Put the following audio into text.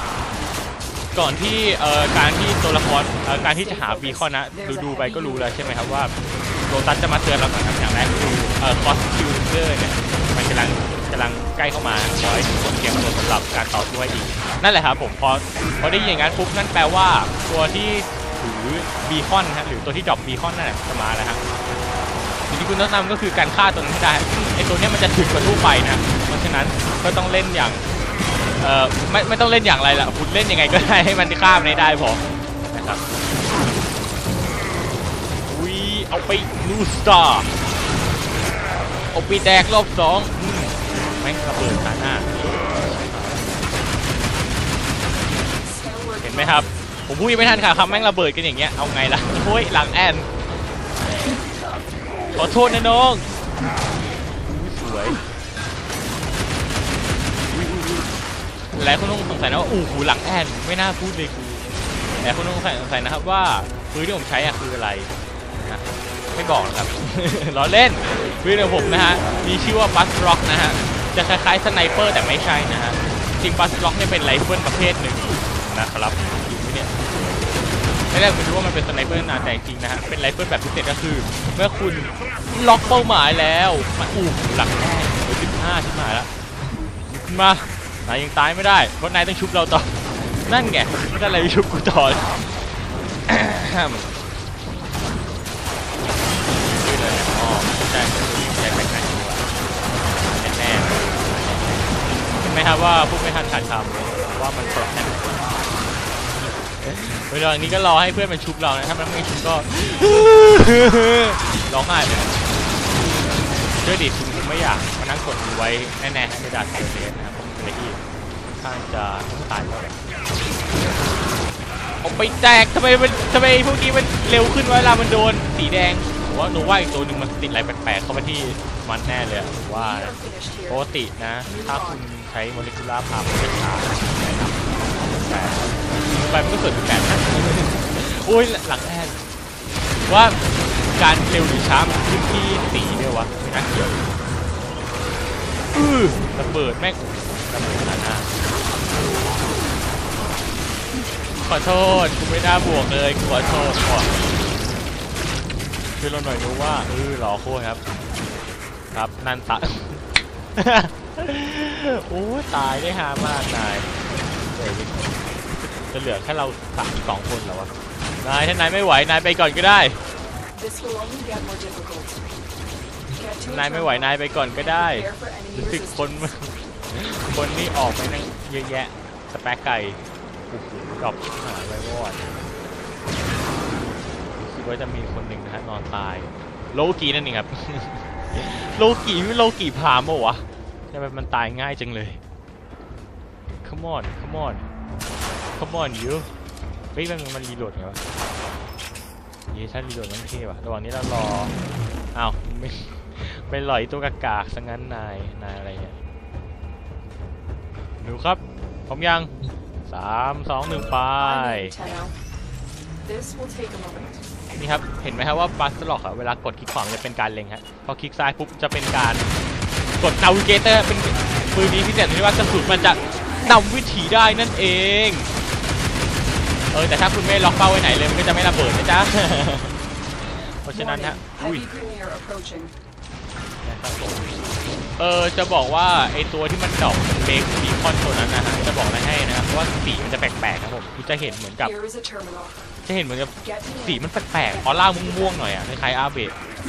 ก่อนที่เอ่อการที่ตัวละครเอ่อการที่จะหาบีคอนนะดูดูไปก็รู้แล้วใช่ไหมครับว่าโรตัสจะมาเตือนเราก่อนครับอย่างแรกคือเอ่อคอสคิวเซอร์เนี่ยมันกำลังกำลังใกล้เข้ามาขอให้ทุกคนเตรียมตัวสำหรับการต่อสู้ให้ดี นั่นแหละครับผมพอพอได้ยินอย่างนั้นปุ๊บนั่นแปลว่าตัวที่ ถือบีคอนฮะหรือตัวที่ดรอปบีคอนนั่นแหละจะมาแล้วฮะสิ่งที่คุณต้องทำก็คือการฆ่าตัวนั้นให้ได้ซึ่งไอตัวเนี้ยมันจะถึงกว่าทั่วไปนะเพราะฉะนั้นก็ต้องเล่นอย่างเอ่อไม่ไม่ต้องเล่นอย่างไรล่ะคุณเล่นยังไงก็ได้ให้มันฆ่ามันให้ได้พอนะครับวีเอาไปลูสตาร์เอาไปแดกรอบสองอืมแม่งระเบิดขาหน้า Still working เห็นไหมครับ ผมพูดยังไม่ทันค่ะคำแม่งระเบิดกันอย่างเงี้ยเอาไงล่ะโอ้ยหลังแอนขอโทษนะน้องสวยหลายคนต้องสงสัยนะว่าอู้หูหลังแอนไม่น่าพูดเลยกูหลายคนต้องสงสัยนะครับว่าปืนที่ผมใช้อะคืออะไรนะไม่บอกนะครับล้อเล่นปืนของผมนะฮะมีชื่อว่าบัสร็อกนะฮะจะคล้ายๆสไนเปอร์แต่ไม่ใช่นะฮะจริงบัสร็อกเนี่ยเป็นไรเฟิลประเภทหนึ่งนะครับ ไม่ได้ผมรู้ว่ามันเป็นสไนเปอร์นานแต่จริงนะฮะ เป็นไรเฟิลแบบพิเศษก็คือ เมื่อคุณล็อกเป้าหมายแล้วมาอู้หลังแรกเบอร์สิบห้าขึ้นมาแล้วมานายยังตายไม่ได้เพราะนายต้องชุบเราต่อ นั่นไงไม่ได้อะไรชุบกูต่อเลยนี่เลยอ๋อใช่ใช่แบงค์ไหนดีกว่าแน่ๆเห็นไหมครับว่าพูดไม่ทันขาดคำว่ามันสดแน่ เวลานี้ก็รอให้เพื่อนมันชุบเรานะถ้ามันไม่ชุบก็ร้องไห้เลยเชื่อดิคุณไม่ไม่อยากมานั่งกดไว้แน่ๆในดานเซเดสนะครับผมเป็นอะไรที่ข้างจะต้องตายแล้วแหละออกไปแตกทำไมมันทำไมพวกนี้มันเร็วขึ้นเวลามันโดนสีแดงผมว่าโนว่าอีกตัวหนึ่งมันติดอะไรแปลกๆเข้ามาที่มันแน่เลยว่าปกตินะ ถ้าคุณใช้โมเลกุลาร์พาร์มันจะช้า แต่ไปมันก็เกิดเป็นแบบนั้นโอ้ยหลังแอนว่าการเร็วหรือช้ามันขึ้นที่สีด้วยวะไม่น่าเกี่ยวอือระเบิดแม่งระเบิดขนาดหน้าขอโทษกูไม่น่าบวกเลยขอโทษขอคือเราหน่อยรู้ว่าเออหล่อโคตรครับ ครับนันตะ โอ้ตายได้ฮามากนาย เดี๋ยจะเหลือแค่เราสามสองคนแล้ววะนายถ้านายไม่ไหวนายไปก่อนก็ได้ นายไม่ไหวนายไปก่อนก็ได้รู้สึกคนคนนี่ออกไปนั่งเยอะแยะสแปกไก่โอ้โหดรอปหายไปวอดรู้สึกว่าจะมีคนหนึ่งนะฮะนอนตาย โลกีนั่นเองครับ โลกีไม่โลกีพามะวะทำไมมันตายง่ายจังเลย come on come on come on you เฮ้ยมันมันรีโหลดไงวะเย้ถ้ารีโหลดมันเท่ว่ะระหว่างนี้เรารออ้าวไม่ไปหลอยตัวกากากๆซะงั้นนายนายอะไรเนี่ยดูครับพร้อมยังสามสองหนึ่งไป I'm in, Tenno. This will take a moment. นี่ครับเห็นไหมครับว่าบัสล็อกอะเวลากดคลิกขวามันจะเป็นการเล็งฮะพอคลิกซ้ายปุ๊บจะเป็นการกดนาวิเกเตอร์เป็นปืนนี้พิเศษตรงที่ว่ากระสุนมันจะ นำวิถีได้นั่นเอง เออแต่ถ้าคุณไม่ล็อกเป้าไว้ไหนเลยมันก็จะไม่ระเบิดนะจ๊ะ เพราะฉะนั้น Warning, ฮะอุ้ย heavy premier approaching. นะครับผมเออจะบอกว่าไอตัวที่มันดอกเบรกบีคอนตัวนั้นนะฮะจะบอกอะไรให้นะครับเพราะว่าสีมันจะแปลกๆครับผมคือจะเห็นเหมือนกับ Here is a terminal. จะเห็นเหมือนกับ Get to สี it. มันแปลกๆออร่าม่วงๆหน่อยอะคล้ายๆอาเบะ